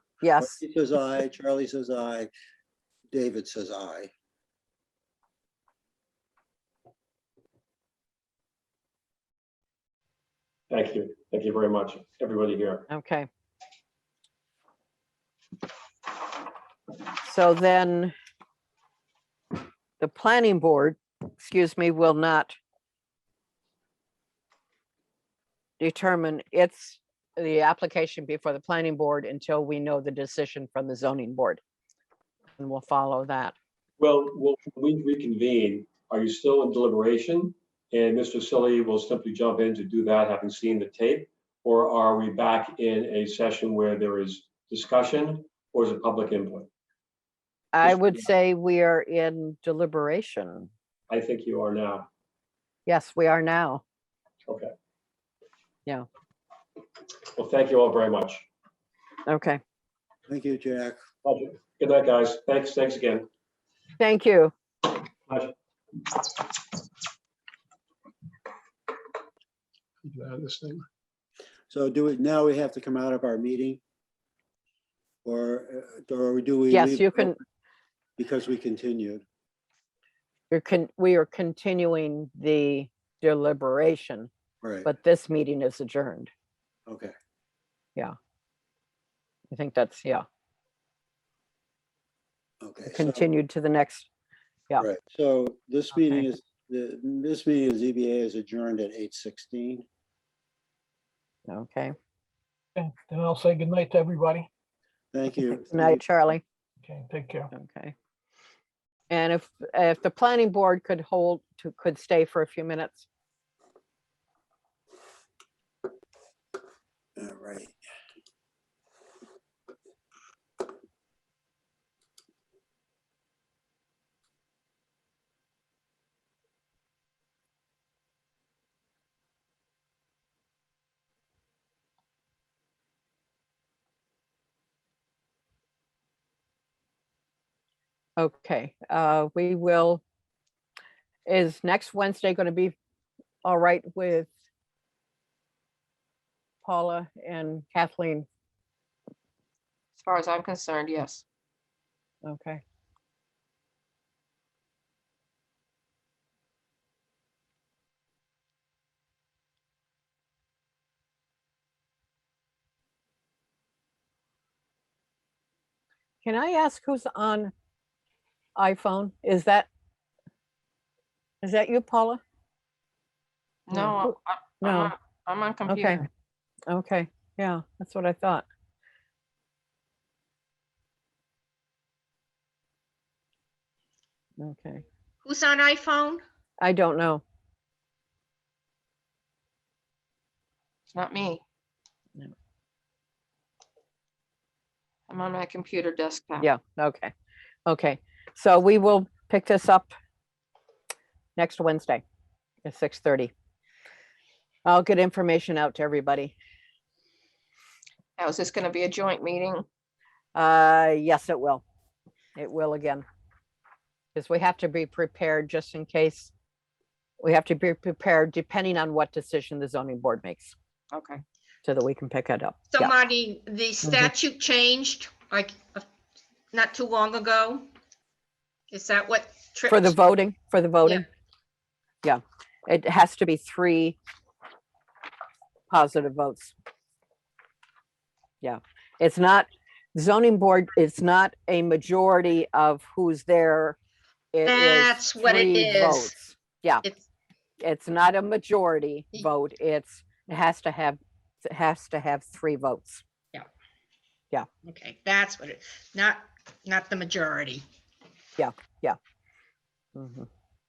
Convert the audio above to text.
Yes, Marty says aye, Charlie says aye, David says aye. Thank you. Thank you very much, everybody here. okay. So then the planning board, excuse me, will not determine its, the application before the planning board until we know the decision from the zoning board. And we'll follow that. Well, we'll- when we reconvene, are you still in deliberation? And Mr. Silly will simply jump in to do that, having seen the tape? Or are we back in a session where there is discussion or is it public input? I Just- would say we are in deliberation. I think you are now. Yes, we are now. Okay. Yeah. Well, thank you all very much. Okay, Thank you, Jack. Pleasure. Good night, guys. Thanks, thanks again. thank you. Get out of this thing. So do it, now we have to come out of our meeting? Or, uh, or do we? Yes, leave you it can, open Because we continued. you're con, we are continuing the deliberation, Right, but this meeting is adjourned. okay. I think that's, yeah, Okay. so- continued to the next, yeah. Right, so this meeting Okay. is, the this meeting of ZBA is adjourned at eight sixteen. okay. Okay, Then I'll say goodnight to everybody. Thank you. Good night, Charlie. Okay, take care. Okay. And if, if the planning board could hold, to could stay for a few minutes. All right. Okay, uh, we will, is next Wednesday going to be all right with Paula and Kathleen? As far as I'm concerned, yes. Okay. Can I ask who's on iPhone? Is that? Is that you, Paula? Yeah. No, I- I'm, No. on- Uh-huh, I'm on Okay. computer. Okay, yeah, that's what I thought. Okay. Who's on iPhone? I don't know. It's not me. No. I'm on my computer Ah. desktop. Yeah, okay. Okay, so we will pick this up next Wednesday at six thirty. I'll get information out to everybody. Now, is this going to be a joint meeting? Uh, yes, it will. It will again. Because we have to be prepared just in case. We have to be prepared depending on what decision the zoning board makes, Okay. so that we can pick it up. Yeah. Mm-hmm. Somebody, the statute changed like uh, not too long ago. Is that what? For the tripped- voting, for the voting. Yeah, it has to be three positive votes. Yeah, it's not zoning board, it's not a majority of who's there. It is That's what it three is. votes. Yeah, It's- it's not a majority Y- vote, it's, it has to have, it has to have three votes. Okay, that's what it, not, not the majority. Mhm.